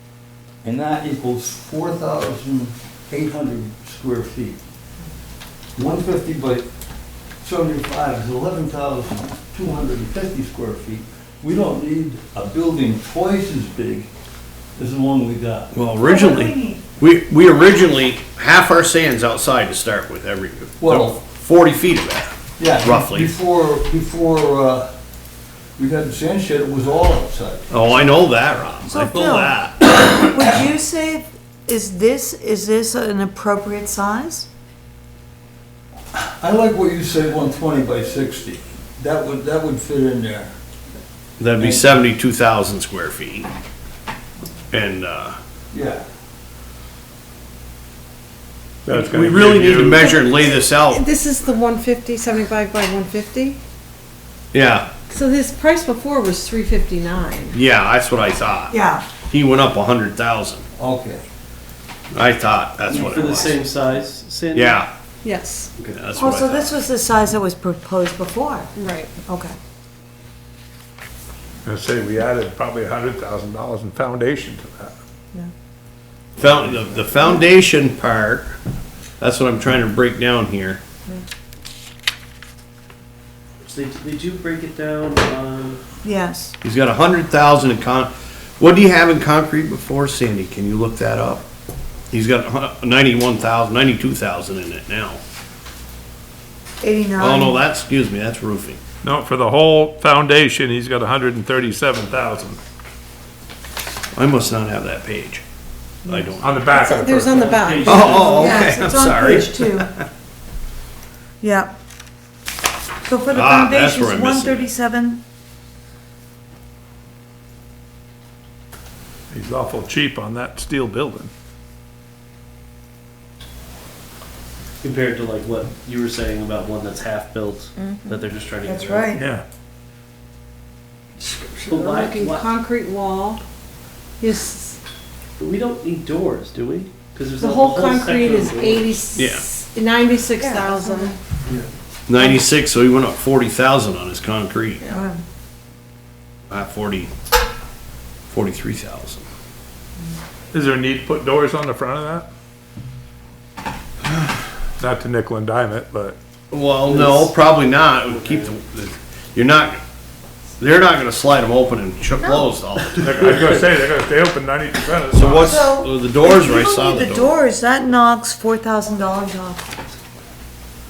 And that equals four thousand eight hundred square feet. One fifty by seventy-five is eleven thousand two hundred and fifty square feet. We don't need a building twice as big as the one we got. Well, What do we originally, need? we, we originally, half our sand's outside to start with every, Well- forty feet of that. Yeah, Roughly. Before, before, uh, we got the sand shed, it was all outside. Oh, I know that, Rob. So, I know Phil- that. Would you say, is this, is this an appropriate size? I like what you say, one twenty by sixty. That would, that would fit in there. That'd be seventy-two thousand square feet. And, uh, Yeah. we really need to measure and lay this out. This is the 150, 75 by 150. Yeah, So this price before was 359. yeah, that's what I thought. Yeah. He went up a hundred thousand. Okay. I thought that's what For it the was. same size, Sandy? Yeah. Yes, Okay, that's Oh, what I so thought. this was the size that was proposed before? right. Okay. I say we added probably a hundred thousand dollars in foundation to that. Found, the, the foundation part, that's what I'm trying to break down here. They, they do break it down um, on, Yes. He's got a hundred thousand in con, what do you have in concrete before, Sandy? Can you look that up? He's got ninety-one thousand, ninety-two thousand in it now. Eighty-nine. Oh, no, that's, excuse me, that's roofing. No, for the whole foundation, he's got a hundred and thirty-seven thousand I must not have that page. I don't. Oh, on the back of the There's on the back. page. oh, Yes, okay, I'm it's on sorry. page two. Yeah. So for the Ah, that's foundation, where I it's one missed it. thirty-seven, He's awful cheap on that steel building. compared to like what you were saying about one that's half built, Mm-hmm. that they're just trying to. get that's rid of. right. Yeah. But We're why, looking why, concrete wall. Yes, but we don't need doors, do we? Because there's the a whole concrete section of is doors. 80, 96,000. Ninety-six, so he went up forty thousand on his concrete, Um, uh, forty, forty-three thousand. Is there a need to put doors on the front of that? Not to nickel and dime it, but Well, no, probably not. It would keep the, you're not, they're not gonna slide them open and ch- closed all the time. I was gonna say, they're gonna, they open ninety percent of the. So what's, So, the doors, if right, you saw don't need the the door. doors, that knocks four thousand dollars off.